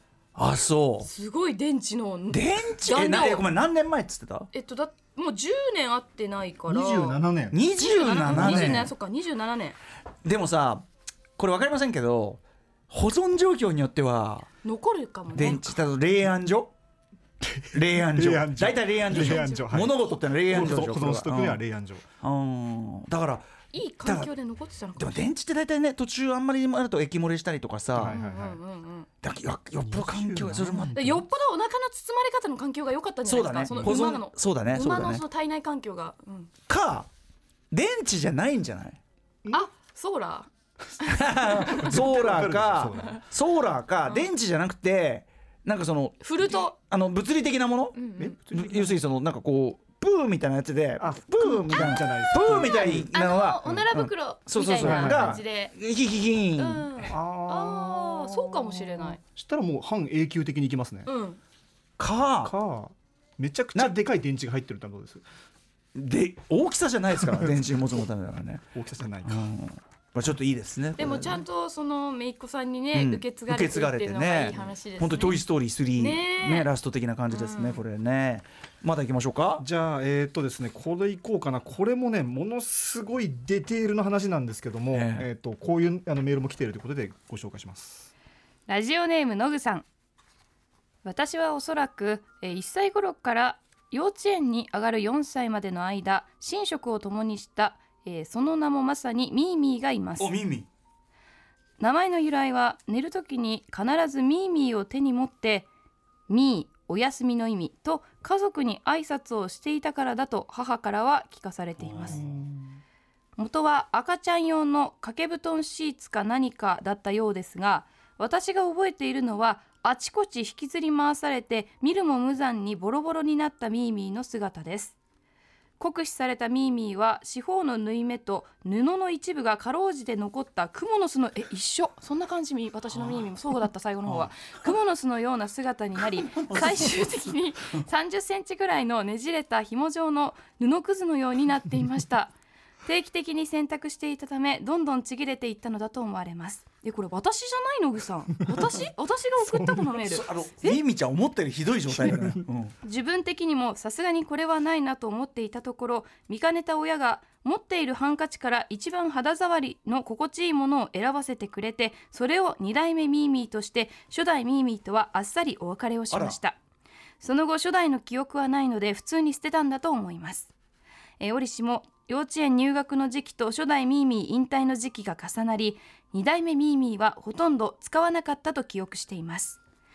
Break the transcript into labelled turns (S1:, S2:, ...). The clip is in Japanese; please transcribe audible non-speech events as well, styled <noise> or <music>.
S1: あそう。
S2: すごい電池の
S1: 電池？えなえごめん何年前っつってた？
S2: えっとだもう10年会ってないから。
S3: 27年。
S1: 27
S2: 27
S1: 年。
S2: 年そっか27年。
S1: でもさこれ分かりませんけど保存状況によっては
S2: 残るかもね。
S1: 電池ただ冷暗所？<laughs> 冷暗所。
S3: 冷暗所。
S1: 大体冷暗所物事ってのは冷暗所でしょ？
S3: 保存しとくには冷暗所。
S1: はうん。うんだから
S2: いい環境で残ってたのか
S1: でも電池って大体ね途中あんまりあると液漏れしたりとかさ、
S3: はいはいはい
S2: ないうんうんうん。
S1: だからよよっぽど環境がそれも
S2: でよっぽどお腹の包まれ方の環境が良かったんじゃ
S1: そうだ
S2: ないですか？
S1: ね保存
S2: その馬の
S1: そうだねそうだね。
S2: 馬のその体内環境が、うん、
S1: か電池じゃないんじゃない？
S2: あソーラ <laughs>
S1: ソーラーかソーラーか電池じゃなくてなんかその
S2: ーフルト、
S1: あの物理的なもの、
S2: うんうん。
S3: え
S1: 要するにそのなんかこうプーみたいなやつで
S3: あ
S1: プーみたいな
S3: じゃないですか。
S1: プーみたいなの
S2: あ
S1: は
S2: のおなら袋
S1: そうそうそう。
S2: みたいな
S1: が
S2: 感じで、
S1: ヒヒヒーン、
S2: うん、ああそうかもしれない。
S3: したらもう半永久的にいきますね。
S2: うん。
S1: か
S3: かめちゃくちゃでかい電池が入ってるってことです？
S1: で大きさじゃないですから電池持つのためだからね、<laughs>
S3: 大きさじゃない。か
S1: うんまあ、ちょっといいですね
S2: でもちゃんとその姪っ子さんにね、
S1: うん。
S2: 受け継がれてるっていうのがいい話ですね。
S1: 本当にトイストーリー3
S2: ね
S1: ね
S2: え。
S1: ラスト的な感じですね、
S2: うん
S1: これね。まだ行きましょうか。
S3: じゃあえっ、とですねこれいこうかな。これもねものすごいディテールの話なんですけども、
S1: え
S3: え。
S1: え
S3: ーとこういうあのメールも来ているということでご紹介します。
S2: ラジオネームのぐさん。私はおそらくえー1歳頃から幼稚園に上がる4歳までの間寝食を共にした、えーその名もまさにミーミーがいます。
S1: お耳
S2: 名前の由来は寝る時に必ずミーミーを手に持ってミーお休みの意味と家族に挨拶をしていたからだと母からは聞かされています。元は赤ちゃん用の掛け布団シーツか何かだったようですが私が覚えているのはあちこち引きずり回されて見るも無残にボロボロになったミーミーの姿です酷使されたミーミーは四方の縫い目と布の一部がかろうじて残ったクモの巣のえ一緒？そんな感じみ私のミーミーもそうだった最後の方は。クモの巣のような姿になり <laughs> 最終的に30センチぐらいのねじれた紐状の布くずのようになっていました定期的に洗濯していたためどんどんちぎれていったのだと思われます。えこれ私じゃないのぐさん。<laughs> 私？私が送ったこのメール。
S1: あのミミちゃん思ったよりひどい状態だね、<laughs> うん。
S2: 自分的にもさすがにこれはないなと思っていたところ見かねた親が持っているハンカチから一番肌触りの心地いいものを選ばせてくれてそれを2代目ミーミーとして初代ミーミーとはあっさりお別れをしました。その後初代の記憶はないので普通に捨てたんだと思います。えー折しも幼稚園入学の時期と初代ミーミー引退の時期が重なり2代目ミーミーはほとんど使わなかったと記憶しています。